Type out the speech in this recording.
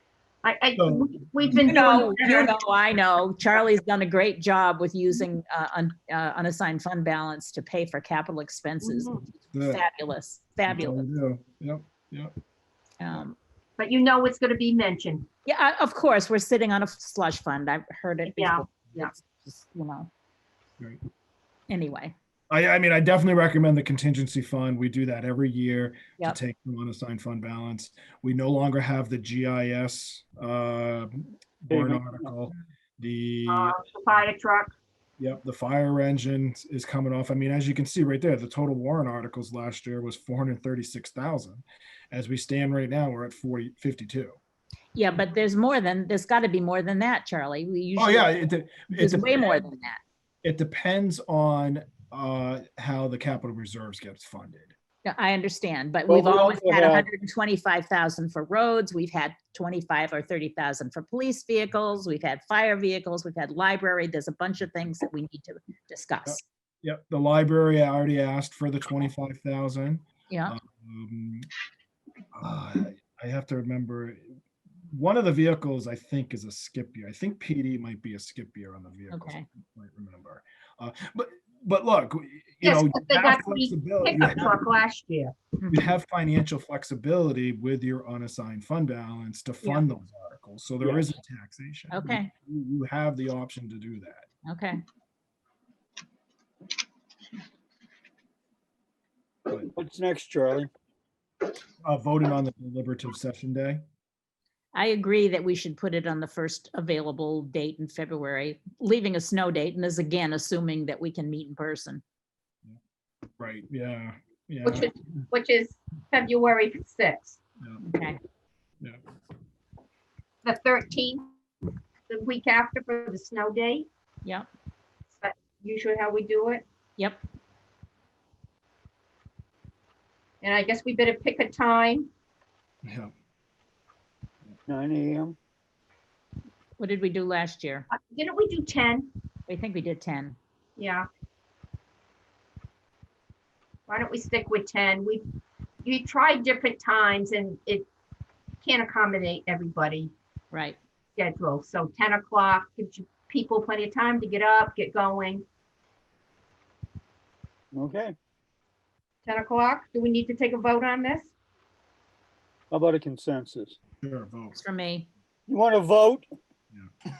I, I, So- we- we've You been know, doing. you know, I know. Charlie's done a great job with Mm-hmm. using uh, un- uh, unassigned fund balance to pay for capital expenses. Mhm. the- Fabulous, fabulous. Yep. Mm-hmm. Um, But you know it's gonna be mentioned. Yeah, I- of course, we're sitting on a slush fund. I've heard it. Yeah, before. yeah. It's just, You know. Right. Anyway, I, I mean, I definitely recommend the contingency fund. We do that every year to Yep. take the unassigned fund balance. We no longer have the GIS, uh, warrant article. The, Uh-huh. Uh, the fire truck, yep, the fire engine is coming off. I mean, as you can see right there, the total warrant articles last year was four hundred thirty-six thousand. As we stand right now, we're at forty, fifty-two. yeah, but there's more than, there's got to be more than that, Charlie. We Oh, usually, yeah, it, it- There's it way more depends- than that. It depends on, uh, how the capital reserves gets funded. Yeah, I understand, but Well, we've we always also had have- hundred and twenty-five thousand for roads, we've had twenty-five or thirty thousand for police vehicles, we've had fire vehicles, we've had library, there's a bunch of things that we need to discuss. Yep, the library, I already asked for the twenty-five thousand. Yeah, Um, uh, I have to remember, one of the vehicles I think is a skip year. I think PD might be a skip year on the vehicles. Okay. I might remember. Uh, but, but look, w- you Yes, know, but they you have got the flexibility, you pickup have- truck last year. hmm, you have financial flexibility with your unassigned fund balance to Yeah. fund those articles. So there Yeah. isn't taxation. You- Okay. You you have the option to do that. okay. What's next, Charlie? Uh, voted on the deliberative session day. I agree that we should put it on the first available date in February, leaving a snow date, and is again assuming that we can meet in person. Right, yeah, yeah. Which is, which is February sixth, Okay, the thirteenth, the week after for the snow day. Yep. Is that Usually how we do it. yep, And I guess we better pick a time. Yeah. Nine AM? what did we do last year? Uh, Didn't we do ten? I think we did ten. Yeah. Why don't we stick with ten? We, you tried different times and it can't accommodate everybody Right, schedule. So ten o'clock gives you people plenty of time to get up, get going. Okay. Ten o'clock, do we need to take a vote on this? How about a consensus? Sure, vote. it's for me. You want to vote?